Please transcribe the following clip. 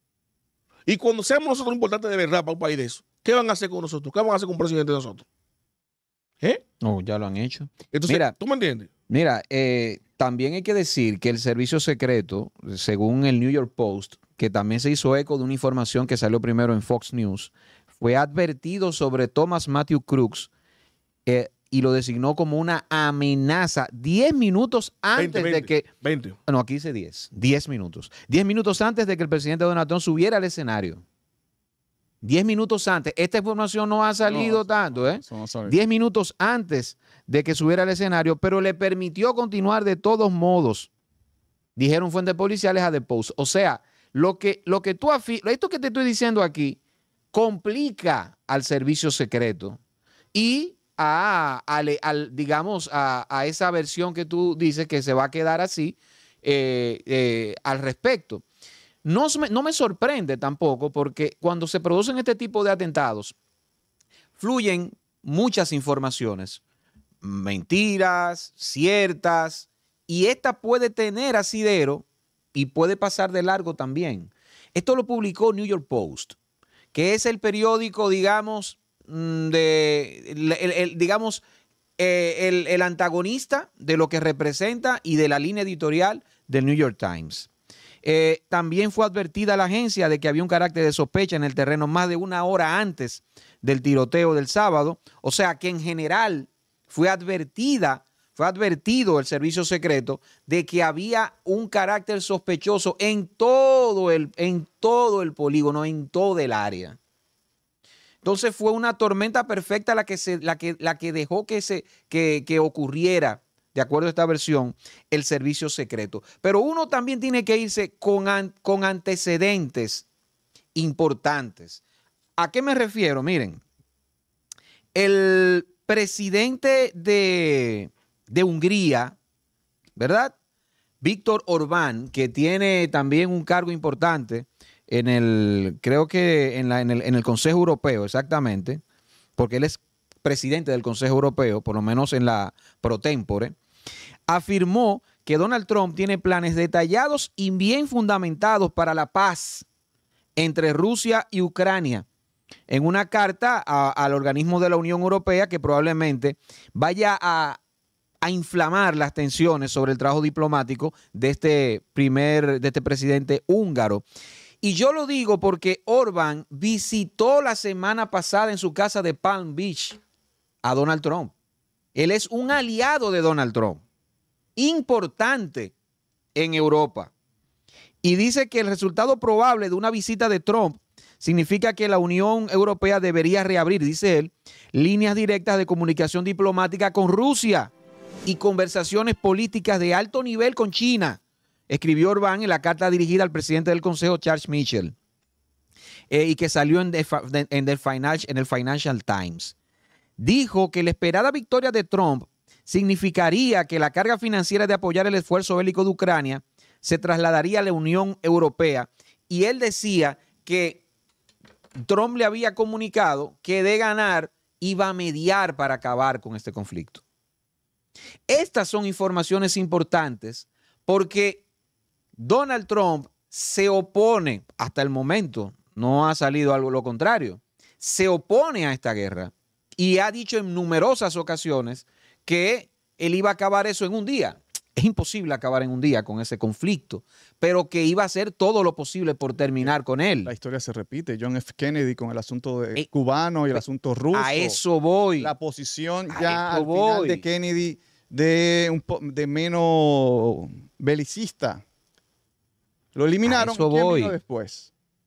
Y cuando seamos nosotros importantes de verdad para un país de eso, ¿qué van a hacer con nosotros? ¿Qué van a hacer con un presidente de nosotros? ¿Eh? No, ya lo han hecho. Entonces, mira, ¿tú me entiendes? Mira, eh, también hay que decir que el servicio secreto, según el New York Post, que también se hizo eco de una información que salió primero en Fox News, fue advertido sobre Thomas Matthew Crooks eh, y lo designó como una amenaza 10 minutos antes de que... 20. No, aquí dice 10. 10 minutos. 10 minutos antes de que el presidente Donald Trump subiera al escenario. 10 minutos antes. Esta información no ha salido tanto, ¿eh? 10 minutos antes de que subiera al escenario, pero le permitió continuar de todos modos. Dijeron fuentes policiales a The Post. O sea, lo que, lo que tú esto que te estoy diciendo aquí, complica al servicio secreto y a, digamos, a, esa versión que tú dices que se va a quedar así eh, eh, al respecto. No, no me sorprende tampoco porque cuando se producen este tipo de atentados, fluyen muchas informaciones, mentiras, ciertas, y esta puede tener asidero y puede pasar de largo también. Esto lo publicó New York Post, que es el periódico, digamos, mm, de, digamos, eh, el antagonista de lo que representa y de la línea editorial del New York Times. Eh, también fue advertida la agencia de que había un carácter de sospecha en el terreno más de una hora antes del tiroteo del sábado. O sea que en general fue advertida, fue advertido el servicio secreto de que había un carácter sospechoso en todo el, en todo el polígono, en todo el área. Entonces fue una tormenta perfecta la que, se, la que, la que dejó que, se, que, que ocurriera de acuerdo a esta versión, el servicio secreto. Pero uno también tiene que irse con, con antecedentes importantes. ¿A qué me refiero? Miren, el presidente de, de Hungría, ¿verdad? Víctor Orbán, que tiene también un cargo importante en el, creo que en, en, el, en el Consejo Europeo, exactamente, porque él es presidente del Consejo Europeo, por lo menos en la pro tempore, afirmó que Donald Trump tiene planes detallados y bien fundamentados para la paz entre Rusia y Ucrania en una carta al organismo de la Unión Europea que probablemente vaya a, a, inflamar las tensiones sobre el trabajo diplomático de este primer, de este presidente húngaro. Y yo lo digo porque Orban visitó la semana pasada en su casa de Palm Beach a Donald Trump. Él es un aliado de Donald Trump importante en Europa. Y dice que el resultado probable de una visita de Trump significa que la Unión Europea debería reabrir, dice él, líneas directas de comunicación diplomática con Rusia y conversaciones políticas de alto nivel con China, escribió Orbán en la carta dirigida al presidente del Consejo, Charles Mitchell, eh, y que salió en, en el Financial Times. Dijo que la esperada victoria de Trump significaría que la carga financiera de apoyar el esfuerzo bélico de Ucrania se trasladaría a la Unión Europea. Y él decía que Trump le había comunicado que de ganar iba a mediar para acabar con este conflicto. Estas son informaciones importantes porque Donald Trump se opone, hasta el momento no ha salido algo lo contrario, se opone a esta guerra y ha dicho en numerosas ocasiones que él iba a acabar eso en un día. Es imposible acabar en un día con ese conflicto, pero que iba a hacer todo lo posible por terminar con él. La historia se repite. John F. Kennedy con el asunto de eh, cubano y el asunto ruso. A eso voy. La posición ya al final de Kennedy de, un de menos belicista. Lo eliminaron. Eso vino después?